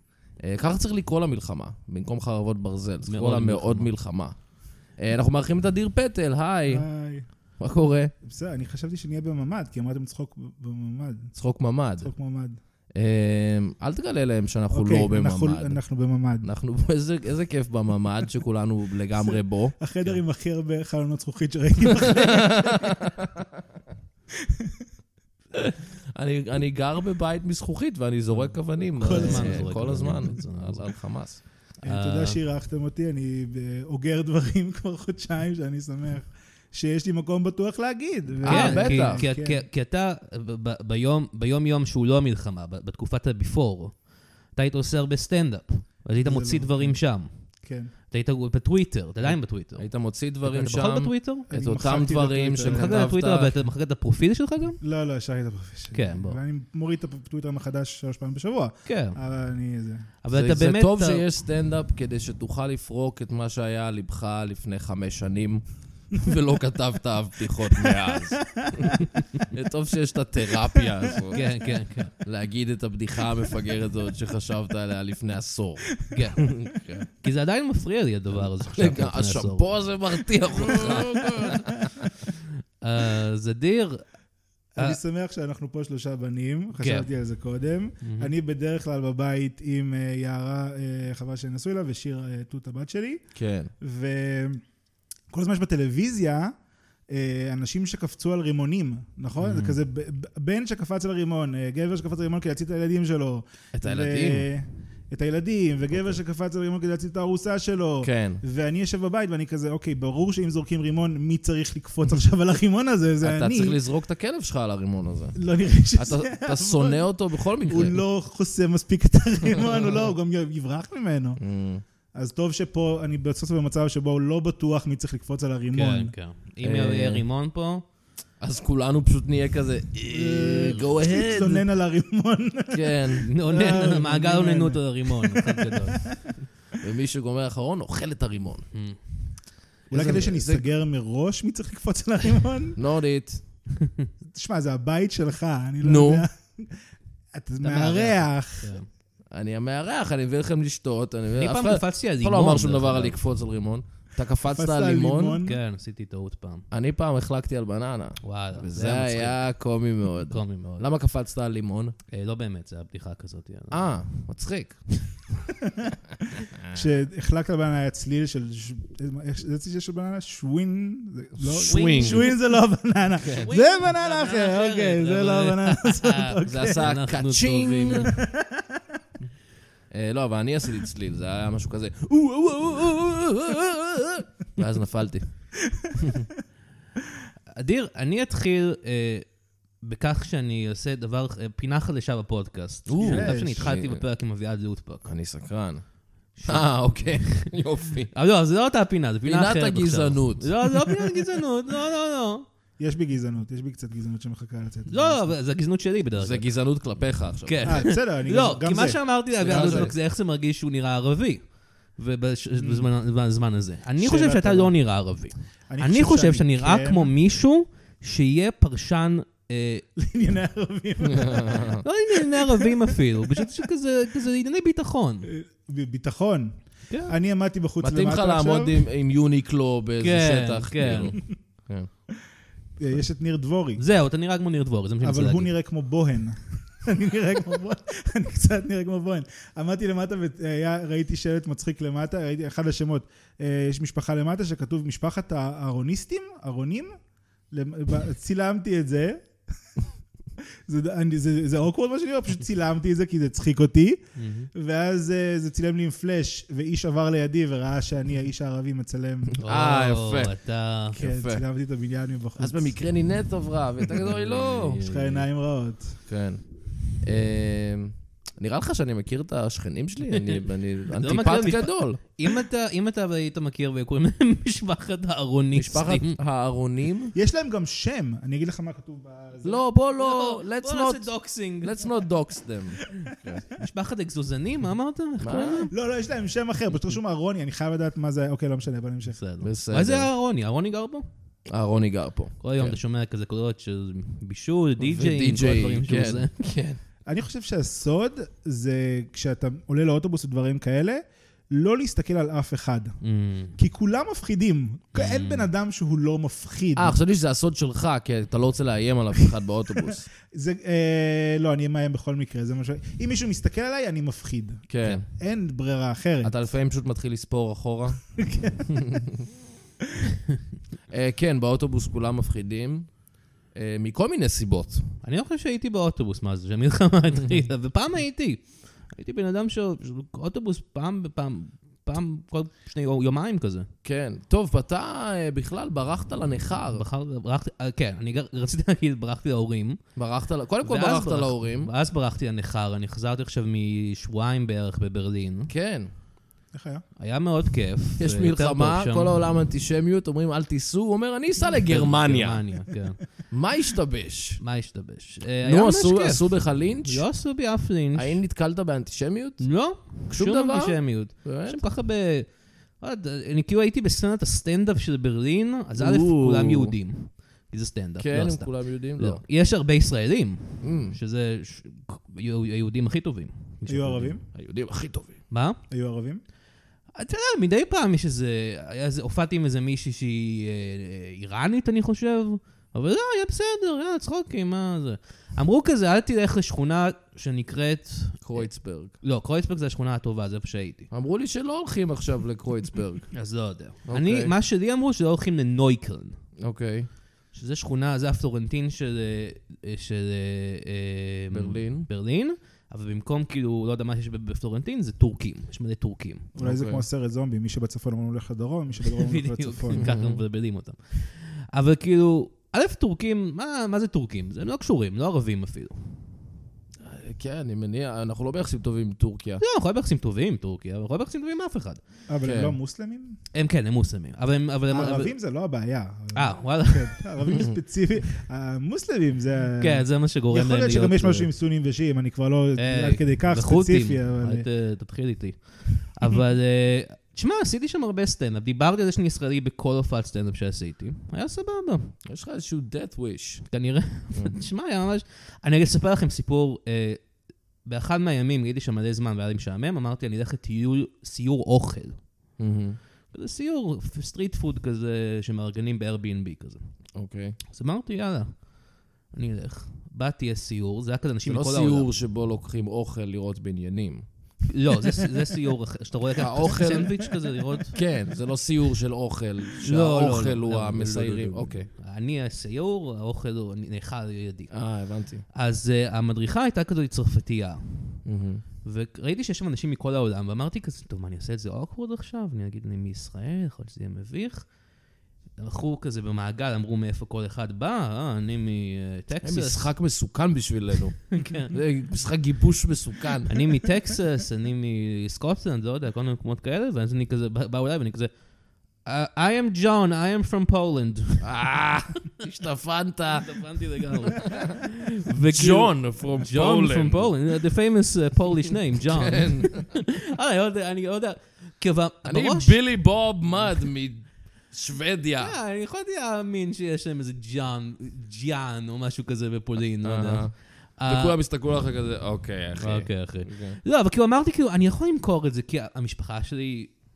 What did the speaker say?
אה, ככה צריך לקרוא לה מלחמה, במקום חרבות ברזל. צריך לקרוא לה מאוד מאוד מלחמה. אה, אנחנו מארחים את אדיר פטל, היי, היי. מה קורה? בסדר, אני חשבתי שנהיה בממ"ד, כי אמרתם צחוק ב- בממ"ד. צחוק ממ"ד. צחוק ממ"ד. אה, אל תגלה להם שאנחנו אוקיי, לא אנחנו- בממ"ד. אנחנו בממ"ד. אנחנו, איזה- איזה כיף בממ"ד שכולנו לגמרי בו. החדר עם הכי הרבה חלונות זכוכית שראיתי בחיים. אני, אני גר בבית מזכוכית ואני זורק אבנים. כל אה, הזמן זורק כל אבנים. הזמן, זה- על- על חמאס. אה, אה. תודה שאירחתם אותי, אני ב- אוגר דברים כבר חודשיים, שאני שמח שיש לי מקום בטוח להגיד. ו- אה, כן, בטח. כי- כי- כן. כי- כי אתה, ב- ב- ביום- ביום-יום שהוא לא המלחמה, ב- בתקופת ה-before, אתה היית עושה הרבה סטנדאפ. אז היית זה מוציא לא- דברים שם. כן. אתה היית בטוויטר, אתה עדיין בטוויטר. היית מוציא אתה דברים בכל שם, בטוויטר? את אני אותם מחקתי את דברים הטוויטר. מחקת מחקת את הטוויטר שכתבת. ואתה מחקת את הפרופיל שלך גם? לא, לא, השארתי את הפרופיל שלי. כן, בוא. ואני מוריד את הטוויטר מחדש שלוש פעמים בשבוע. כן. אבל אני... זה... אבל זה- אתה באמת... זה טוב אתה- שיש סטנדאפ כדי שתוכל לפרוק את מה שהיה על ליבך לפני חמש שנים, ולא כתבת אף בדיחות מאז. זה טוב שיש את התרפיה הזו, כן, כן, כן. להגיד את הבדיחה המפגרת הזאת שחשבת עליה לפני עשור. כן. כן. כי זה עדיין מפריע לי הדבר הזה עכשיו. לפני השאפו הזה מרתיח אותך. לא, עשור. אה, אז אדיר, אה. אני שמח שאנחנו פה שלושה כן. בנים, חשבתי על זה קודם. אני בדרך כלל בבית עם אה, יערה, אה, חבל שאני נשוי לה, ושיר אה, תות הבת שלי. כן. וכל הזמן יש בטלוויזיה אה, אנשים שקפצו על רימונים, נכון? זה כזה ב- ב- בן שקפץ על רימון, אה, גבר שקפץ על רימון כדי להציל את הילדים שלו. את ו- הילדים. אוקיי. את הילדים, וגבר שקפץ על רימון כדי להציל את הארוסה שלו. כן. ואני יושב בבית ואני כזה, אוקיי, ברור שאם זורקים רימון, מי צריך לקפוץ עכשיו על הרימון הזה? זה אתה אני. צריך לזרוק את הכלב שלך על הרימון הזה. לא נראה שזה... אתה- אתה שונא אוקיי. אותו בכל מקרה. הוא לא חוסם מספיק את הרימון, הוא לא, הוא גם יברח ממנו. Mm. אז טוב שפה אני בסוף במצב שבו לא בטוח מי צריך לקפוץ על הרימון. כן, כן. אם אה, יהיה רימון פה, אז כולנו פשוט נהיה כזה, "אה, go ahead. להתלונן על הרימון. כן. נונן, אה, מעגל רימון. אוננות על הרימון, אחד גדול. ומי שגומר אחרון אוכל את הרימון. אולי איזה- כדי שנסתגר מראש מי צריך לקפוץ על הרימון? Not it. תשמע, זה הבית שלך, אני לא נו. יודע. אתה מארח. כן. אני המארח, אני מביא לכם לשתות. אני אני אה, אף פעם אחד- קפצתי על אף לימון. אחד לא אמר שום דרך דבר אגב. על לקפוץ על רימון. אתה קפצת קפצת על לימון, כן, עשיתי טעות פעם. אני פעם החלקתי על בננה. וואלה, זה וזה היה היה קומי מאוד. מצחיק. קומי מאוד. למה קפצת על לימון? אה, לא באמת, זה היה בדיחה כזאת. יאללה. אה, מצחיק. כשהחלקת על בננה היה צליל של... ש- איך זה צליל של בננה? שווין? זה- לא- שווינג. שווין זה לא הבננה. זה בננה בננה אחרת, אוקיי, אחרת, זה לא אבל- הבננה הזאת. אה, זה עשה אנחנו קאצ'ינג. טובים. אה, לא, אבל אני עשיתי צליל, זה היה משהו כזה. "או, או, או, או, או, או, או, או", ואז נפלתי. אדיר, אני אתחיל אה, בכך שאני עושה דבר, אה, פינה חדשה בפודקאסט. או, אני חושב יש. שאני התחלתי אה. בפרק עם אביעד לוטפק. אני סקרן. ש- אה, אוקיי, יופי. אבל לא, זה לא אותה פינה, זו פינה פינת אחרת עכשיו. הגזענות. לא, זה לא פינת הגזענות, לא, לא, לא. יש בי גזענות, יש בי קצת גזענות שמחכה לצאת. לא, אבל זה הגזענות שלי בדרך זה כלל. גזענות כלפיך עכשיו. כן. אה, בסדר, אני לא, גם- כי גם מה זה. שאמרתי על סליחה, אביעד זה- רוזנבלום זה איך זה מרגיש שהוא נראה ערבי. ובזמן הזה. אני שאלה חושב שאתה טובה. לא נראה ערבי. אני חושב שאתה שאני נראה כן. כמו מישהו שיהיה פרשן, אה, לענייני ערבים. לא ענייני ערבים אפילו, פשוט שכזה כזה ענייני ביטחון. ב- ביטחון. כן. אני עמדתי בחוץ למטה מתאים לך עכשיו. לעמוד עם- עם יוניקלו באיזה כן, שטח, כן. כאילו. כן. אה, יש את ניר דבורי. זהו, אתה נראה כמו ניר דבורי, זה מה שאני רוצה אבל הוא להגיד. נראה כמו בוהן. אני נראה כמו בוהן, אני קצת נראה כמו בוהן. עמדתי למטה וראיתי שלט מצחיק למטה, ראיתי אחד השמות. אה, יש משפחה למטה שכתוב משפחת הארוניסטים, ארונים. למ- ב- צילמתי את זה. זה- אני- זה זה awkward מה שאני אומר, פשוט צילמתי את זה כי זה צחיק אותי. מהמם. ואז אה, זה צילם לי עם פלאש, ואיש עבר לידי וראה שאני האיש הערבי מצלם. אה, או, יפה. אתה... כן, יפה. צילמתי את הבניין מבחוץ. אז במקרה נינט עברה, ואתה כזה, אוי, לא. יש לך עיניים רעות. כן. אמ, נראה לך שאני מכיר את השכנים שלי? אני אני לא מכיר אנטיפט משפ- גדול. אם אתה, אם אתה היית מכיר וקוראים להם משפחת משפחת הארוניסטים. הארונים? יש להם גם שם, אני אגיד לך מה כתוב בזה. לא, בוא לא, let's בוא נעשה not, דוקסינג. let's not dox them. משפחת אגזוזנים, מה אמרת? איך מה? קוראים להם? לא, לא, יש להם שם אחר, פשוט רשום אהרוני, אני חייב לדעת מה זה, אוקיי, לא משנה, בוא נמשיך. בסדר. בסדר. מה זה אהרוני? אהרוני גר פה? אהרוני גר פה. כל היום כן. אתה שומע כזה קולות של בישול, די-ג'יי, כל ודי-ג'יי, הדברים שהוא כן, עושה. כן. אני חושב שהסוד זה כשאתה עולה לאוטובוס ודברים כאלה, לא להסתכל על אף אחד. Mm. אמ, כי כולם מפחידים. אין בן אדם שהוא לא מפחיד. אה, חשבתי שזה הסוד שלך, כי אתה לא רוצה לאיים על אף אחד באוטובוס. זה, אה, לא, אני מאיים בכל מקרה, זה מה ש... אם מישהו מסתכל עליי, אני מפחיד. כן. אין ברירה אחרת. אתה לפעמים פשוט מתחיל לספור אחורה. כן. אה, כן, באוטובוס כולם מפחידים, אה, מכל מיני סיבות. אני לא חושב שהייתי באוטובוס, מה זה, שהמלחמה Mm. התחילה, ופעם הייתי. הייתי בן אדם שאוטובוס פעם בפעם, פעם כל שני יומיים כזה. כן. טוב, אתה אה, בכלל ברחת לניכר. בחר, ברחתי, אה, כן, אני גר- רציתי להגיד, ברחתי להורים. ברחת, ל- קודם כל ואז ברחת ברח- להורים. ואז ברחתי לניכר, אני חזרתי עכשיו משבועיים בערך בברלין. כן. איך היה? היה מאוד כיף. יש זה יותר מלחמה, טוב שם. כל העולם אנטישמיות, אומרים אל תיסעו, הוא אומר, אני אסע לגרמניה. גרמניה, כן. מה השתבש? מה השתבש? אה, היה נו, ממש עשו- כיף. עשו בך לינץ'? לא עשו בי אף לינץ'. האם נתקלת באנטישמיות? לא, שום שום דבר? אנטישמיות. יש שם כל כך הרבה... לא יודע, אני כאילו הייתי בסצנת הסטנדאפ של ברלין, אז א', או. כולם יהודים. כי זה סטנדאפ, כן, לא הם סתם. כולם יודעים? לא. לא. יש הרבה ישראלים, Mm, שזה ש- היו- היהודים הכי טובים. היו ערבים? היהודים הכי טובים. מה? היו ערבים? אתה יודע, מדי פעם יש איזה... היה איזה- הופעתי עם איזה מישהי שהיא אה, אה, איראנית, אני חושב, אבל לא, היה בסדר, יאללה, צחוקים, מה זה. אמרו כזה, אל תלך לשכונה שנקראת... קרויצברג. לא, קרויצברג זה השכונה הטובה, זה איפה שהייתי. אמרו לי שלא הולכים עכשיו לקרויצברג. אז לא יודע. אוקיי. אני, מה שלי אמרו, שלא הולכים לנויקרן. אוקיי. שזה שכונה, זה הפלורנטין של... אה, של אה, אה, ברלין. ברלין, אבל במקום כאילו, לא יודע מה שיש בפלורנטין, זה טורקים. יש מלא טורקים. אולי זה אוקיי. כמו סרט זומבי, מי שבצפון אמרנו הולך לדרום, מי שבדרום אמרנו הולך בדיוק, לצפון. ככה מבלבלים אותם. אבל כאילו, א', טורקים, מה, מה זה טורקים? זה לא קשורים, לא ערבים אפילו. כן, אני מניח, אנחנו לא ביחסים טובים עם טורקיה. לא, אנחנו לא ביחסים טובים עם טורקיה, אבל אנחנו לא ביחסים טובים עם אף אחד. אבל כן. הם לא מוסלמים? הם כן, הם מוסלמים. אבל הם... אבל הם- אבל- הערבים זה לא הבעיה. אה, וואלה. כן, ערבים ספציפי, המוסלמים זה... כן, זה מה שגורם להם יכול להיות... להיות שגם יש אה, משהו עם סונים ושיעים, אני כבר לא היי, עד כדי כך וחות'ים. אה, ספציפי, אבל... אל ת- תתחיל איתי. אבל, אה, תשמע, עשיתי שם הרבה סטנדאפ. דיברתי על זה שאני ישראלי בכל הופעת סטנדאפ שעשיתי. היה סבבה, יש לך איזשהו death wish. כנראה. תשמע, היה ממש... אני אספר לכם סיפור. אה, באחד מהימים, הייתי שם מלא זמן והיה לי משעמם, אמרתי, אני אלך לטיול, סיור אוכל. כזה סיור, סטריט פוד כזה, שמארגנים ב-Airbnb כזה. אוקיי. אז אמרתי, יאללה, אני אלך. באתי לסיור, זה היה כזה זה אנשים לא מכל העולם. סיור שבו לוקחים אוכל לראות בניינים. לא, זה- זה סיור אחר, שאתה רואה האוכל- ככה סנדוויץ' כזה, לראות... כן, זה לא סיור של אוכל, לא, לא, שהאוכל לא, הוא לא, לא, המסיירים. לא, לא. אוקיי. אני הסיור, האוכל הוא נאכל על ידי. אה, הבנתי. אז אה, המדריכה הייתה כזו צרפתייה, מהמם. וראיתי שיש שם אנשים מכל העולם, ואמרתי כזה, טוב, מה, אני אעשה את זה awkward עכשיו? אני אגיד, אני מישראל, יכול להיות שזה יהיה מביך. הלכו כזה במעגל, אמרו מאיפה כל אחד בא, אה, אני זה מטקסס. משחק מסוכן בשבילנו. כן. זה משחק גיבוש מסוכן. אני מטקסס, אני מסקוטלנד, לא יודע, כל מיני מקומות כאלה, ואז אני כזה, בא בא אליי ואני כזה, I am John, I am from Poland. אה, השתפנת. הבנתי לגמרי. וכאילו- ג'ון, פרום John פולנד. from Poland, the famous uh, Polish name, John. כן. אה, עוד- אני עוד... כאילו, אני בראש... בילי בוב מד משוודיה. אה, אני יכולתי להאמין שיש להם איזה ג'אן, ג'אן או משהו כזה בפולין, לא יודע. אהה. אה, וכולם הסתכלו עליך כזה, אוקיי, אחי. אוקיי, אחי. אוקיי. לא, אבל כאילו אמרתי, כאילו, אני יכול למכור את זה, כי המשפחה שלי,